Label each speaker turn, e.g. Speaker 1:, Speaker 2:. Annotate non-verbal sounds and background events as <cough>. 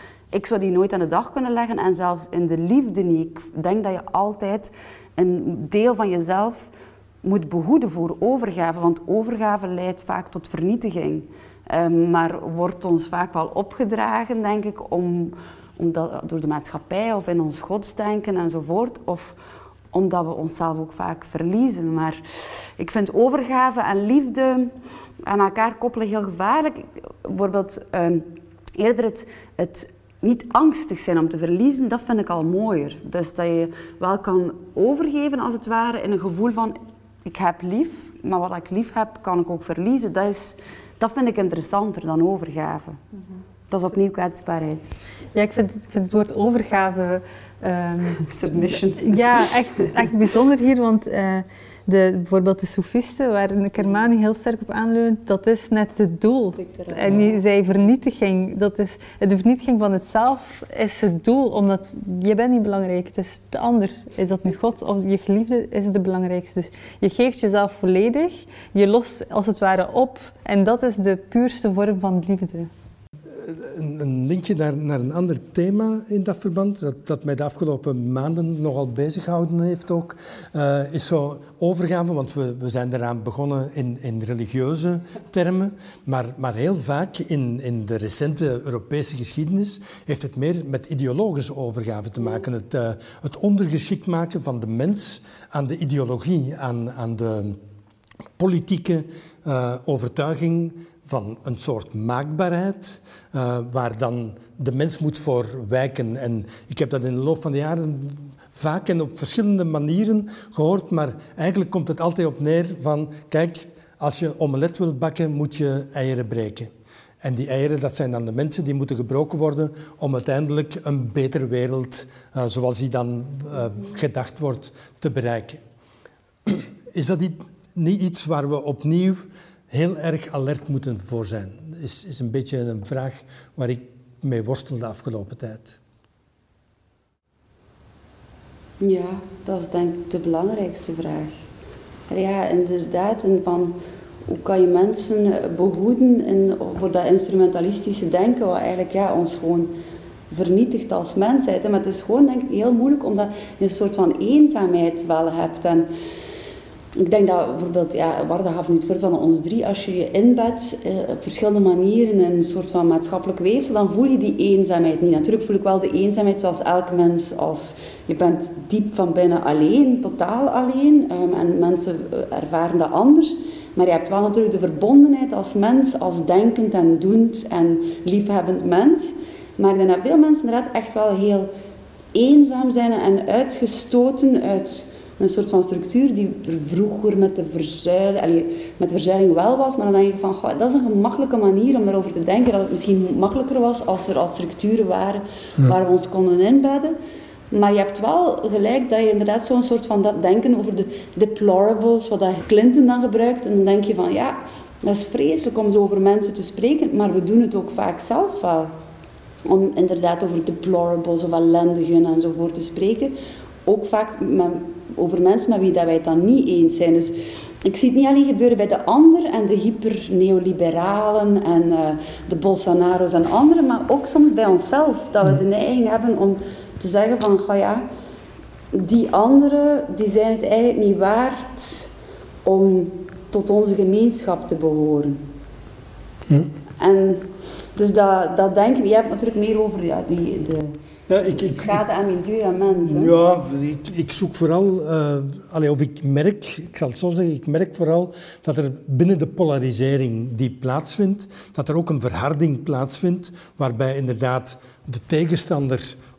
Speaker 1: ik zou die nooit aan de dag kunnen leggen en zelfs in de liefde niet. Ik denk dat je altijd een deel van jezelf moet behoeden voor overgave, want overgave leidt vaak tot vernietiging. Um, maar wordt ons vaak wel opgedragen, denk ik, om omdat, door de maatschappij of in ons godsdenken enzovoort. Of omdat we onszelf ook vaak verliezen. Maar ik vind overgave en liefde aan elkaar koppelen heel gevaarlijk. Bijvoorbeeld ehm, eerder het, het niet angstig zijn om te verliezen, dat vind ik al mooier. Dus dat je wel kan overgeven als het ware in een gevoel van ik heb lief, maar wat ik lief heb kan ik ook verliezen. Dat, is, dat vind ik interessanter dan overgave. Mhm. Dat is opnieuw kwetsbaarheid.
Speaker 2: Ja, ik vind, ik vind het woord overgave...
Speaker 1: Um, <laughs> Submission.
Speaker 2: Ja, echt, echt bijzonder hier, want uh, de, bijvoorbeeld de soefisten, waar Kermani heel sterk op aanleunt, dat is net het doel. En die zei vernietiging, dat is, de vernietiging van het zelf is het doel, omdat je bent niet belangrijk, het is de ander. Is dat nu God of je geliefde, is het de belangrijkste. Dus je geeft jezelf volledig, je lost als het ware op en dat is de puurste vorm van liefde
Speaker 3: een, een linkje naar, naar, een ander thema in dat verband, dat, dat mij de afgelopen maanden nogal bezig gehouden heeft ook, uh, is zo overgave, want we, we zijn eraan begonnen in, in religieuze termen, maar, maar heel vaak in, in de recente Europese geschiedenis heeft het meer met ideologische overgave te maken. Het, uh, het ondergeschikt maken van de mens aan de ideologie, aan, aan de politieke uh, overtuiging van een soort maakbaarheid, uh, waar dan de mens moet voor wijken. En ik heb dat in de loop van de jaren vaak en op verschillende manieren gehoord, maar eigenlijk komt het altijd op neer van, kijk, als je omelet wil bakken, moet je eieren breken. En die eieren, dat zijn dan de mensen die moeten gebroken worden om uiteindelijk een betere wereld, uh, zoals die dan uh, gedacht wordt, te bereiken. <clears throat> Is dat niet iets waar we opnieuw heel erg alert moeten voor zijn. Is, is een beetje een vraag waar ik mee worstel de afgelopen tijd.
Speaker 1: Ja, dat is denk ik de belangrijkste vraag. Ja, inderdaad. En van, hoe kan je mensen eh, behoeden in, voor dat instrumentalistische denken, wat eigenlijk ja, ons gewoon vernietigt als mensheid. Maar het is gewoon denk ik heel moeilijk omdat je een soort van eenzaamheid wel hebt. En, ik denk dat bijvoorbeeld, ja, Warda gaf nu het voor van ons drie, als je je inbedt eh, op verschillende manieren in een soort van maatschappelijk weefsel, dan voel je die eenzaamheid niet. Natuurlijk voel ik wel de eenzaamheid zoals elk mens, als je bent diep van binnen alleen, totaal alleen, um, en mensen eh, ervaren dat anders. Maar je hebt wel natuurlijk de verbondenheid als mens, als denkend en doend en liefhebbend mens. Maar ik denk dat veel mensen inderdaad echt wel heel eenzaam zijn en uitgestoten uit een soort van structuur die er vroeger met de, verzuiling, met de verzuiling wel was. Maar dan denk ik van, goh, dat is een gemakkelijke manier om daarover te denken. Dat het misschien makkelijker was als er al structuren waren waar we ons konden inbedden. Maar je hebt wel gelijk dat je inderdaad zo'n soort van dat denken over de deplorables, wat dat Clinton dan gebruikt. En dan denk je van, ja, dat is vreselijk om zo over mensen te spreken, maar we doen het ook vaak zelf wel. Om inderdaad over deplorables of ellendigen enzovoort te spreken. Ook vaak met over mensen met wie dat wij het dan niet eens zijn. Dus ik zie het niet alleen gebeuren bij de ander en de hyper-neoliberalen en uh, de Bolsonaro's en anderen, maar ook soms bij onszelf. Dat we de neiging hebben om te zeggen van, ga ja, die anderen die zijn het eigenlijk niet waard om tot onze gemeenschap te behoren. En dus dat, dat denken, je hebt natuurlijk meer over ja, die, de
Speaker 3: ja, ik, ik,
Speaker 1: schade aan milieu en mensen.
Speaker 3: Ja, ik, ik zoek vooral, uh, of ik merk, ik zal het zo zeggen, ik merk vooral dat er binnen de polarisering die plaatsvindt, dat er ook een verharding plaatsvindt, waarbij inderdaad de tegenstander